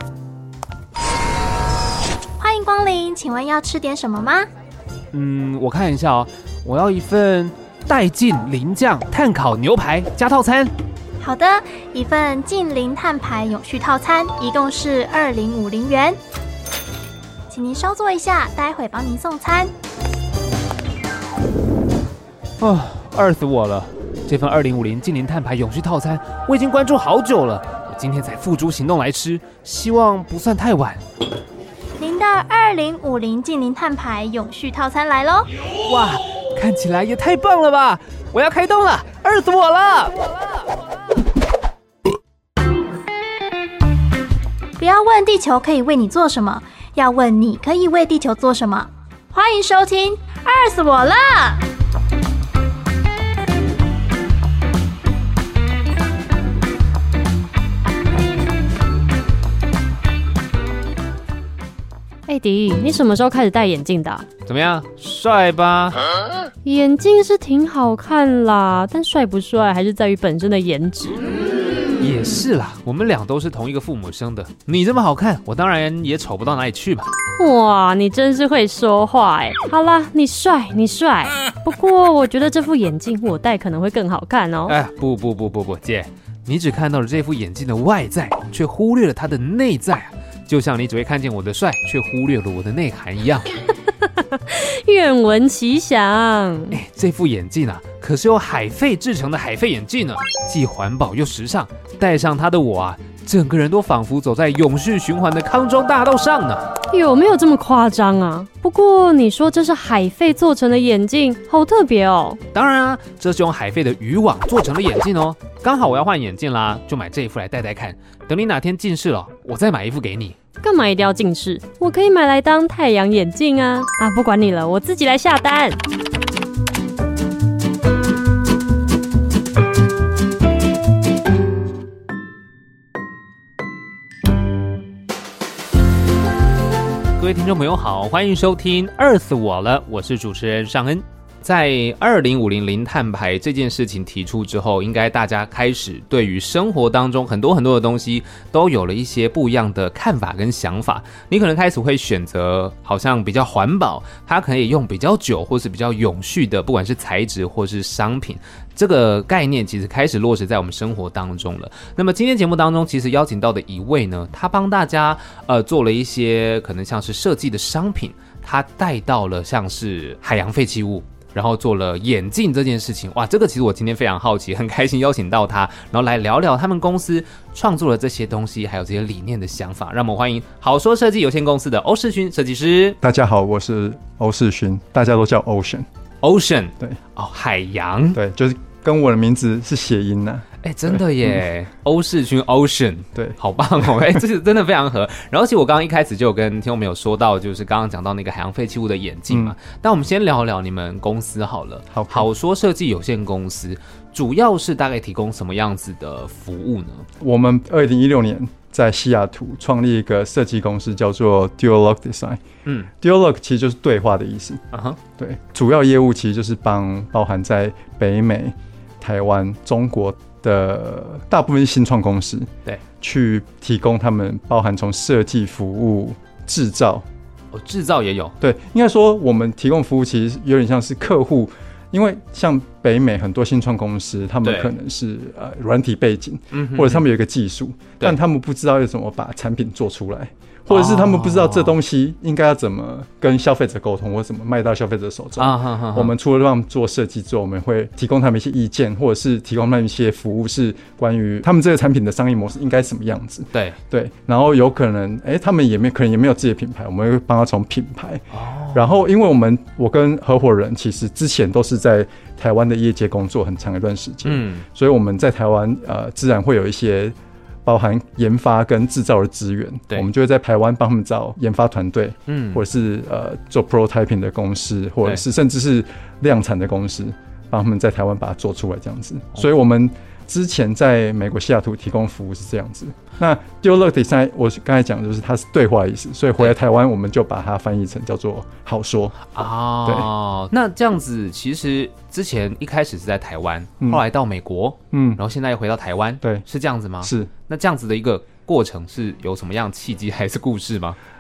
欢迎光临，请问要吃点什么吗？嗯，我看一下哦，我要一份带劲淋酱碳烤牛排加套餐。好的，一份近零碳排永续套餐，一共是二零五零元，请您稍坐一下，待会帮您送餐。啊，饿死我了！这份二零五零近零碳排永续套餐，我已经关注好久了，我今天才付诸行动来吃，希望不算太晚。您的二零五零近零碳排永续套餐来喽！哇，看起来也太棒了吧！我要开动了，饿死我了！不要问地球可以为你做什么，要问你可以为地球做什么。欢迎收听《饿死我了》。艾迪，你什么时候开始戴眼镜的啊、怎么样，帅吧？眼镜是挺好看啦，但帅不帅还是在于本身的颜值。也是啦，我们俩都是同一个父母生的，你这么好看，我当然也丑不到哪里去吧。哇，你真是会说话哎、好啦，你帅，你帅。不过我觉得这副眼镜我戴可能会更好看哦。哎，不不不不不，姐，你只看到了这副眼镜的外在，却忽略了它的内在啊。就像你只会看见我的帅，却忽略了我的内涵一样。哎愿闻其详。哎，这副眼镜啊，可是由海费制成的海费眼镜呢，既环保又时尚。戴上它的我啊，整个人都仿佛走在永续循环的康庄大道上呢。有没有这么夸张啊？不过你说这是海费做成的眼镜，好特别哦。当然啊，这是用海费的渔网做成的眼镜哦。刚好我要换眼镜啦，就买这一副来戴戴看。等你哪天近视了，我再买一副给你。干嘛一定要近视？我可以买来当太阳眼镜啊！啊，不管你了，我自己来下单。各位听众朋友好，欢迎收听《饿死我了》，我是主持人尚恩。在二零五零零碳排这件事情提出之后，应该大家开始对于生活当中很多很多的东西都有了一些不一样的看法跟想法。你可能开始会选择好像比较环保，它可以用比较久或是比较永续的，不管是材质或是商品，这个概念其实开始落实在我们生活当中了。那么今天节目当中，其实邀请到的一位呢，他帮大家呃做了一些可能像是设计的商品，他带到了像是海洋废弃物。然后做了眼镜这件事情，哇，这个其实我今天非常好奇，很开心邀请到他，然后来聊聊他们公司创作了这些东西，还有这些理念的想法。让我们欢迎好说设计有限公司的欧世勋设计师大家好，我是欧世勋，大家都叫 Ocean， ，Ocean，对，哦，海洋，对，就是跟我的名字是谐音呐、哎，真的耶，欧世勋 Ocean，嗯对好棒 哦！哎，这是真的非常合。然后，其实我刚刚一开始就有跟听众朋友说到，就是刚刚讲到那个海洋废弃物的眼镜嘛。那、我们先聊一聊你们公司好了。嗯好好说设计有限公司主要是大概提供什么样子的服务呢？我们二零一六年在西雅图创立一个设计公司，叫做 Dialog Design。嗯，Dialog 其实就是对话的意思。啊哈，对，主要业务其实就是帮包含在北美、台湾、中国的大部分新创公司，对，去提供他们包含从设计、服务、制造，哦，制造也有，对，应该说我们提供服务其实有点像是客户，因为像北美很多新创公司，他们对可能是呃软体背景，嗯哼或者他们有一个技术，对但他们不知道要怎么把产品做出来，或者是他们不知道这东西应该要怎么跟消费者沟通，或怎么卖到消费者手中。啊哈哈哈，我们除了让他们做设计之后，我们会提供他们一些意见，或者是提供他们一些服务，是关于他们这个产品的商业模式应该什么样子。对对，然后有可能，哎、他们也没可能也没有自己的品牌，我们会帮他从品牌。哦然后，因为我们我跟合伙人其实之前都是在台湾的业界工作很长一段时间，嗯所以我们在台湾呃，自然会有一些包含研发跟制造的资源，对我们就会在台湾帮他们找研发团队，嗯，或者是呃做 prototyping 的公司，或者对是甚至是量产的公司，帮他们在台湾把它做出来这样子。所以我们之前在美国西雅图提供服务是这样子。那 Deal Look Design，我刚才讲就是它是对话意思，所以回来台湾我们就把它翻译成叫做好说。哦，那这样子其实之前一开始是在台湾，嗯后来到美国，嗯然，后现在又回到台湾，对是这样子吗？。是。那这样子的一个过程是有什么样的契机还是故事吗？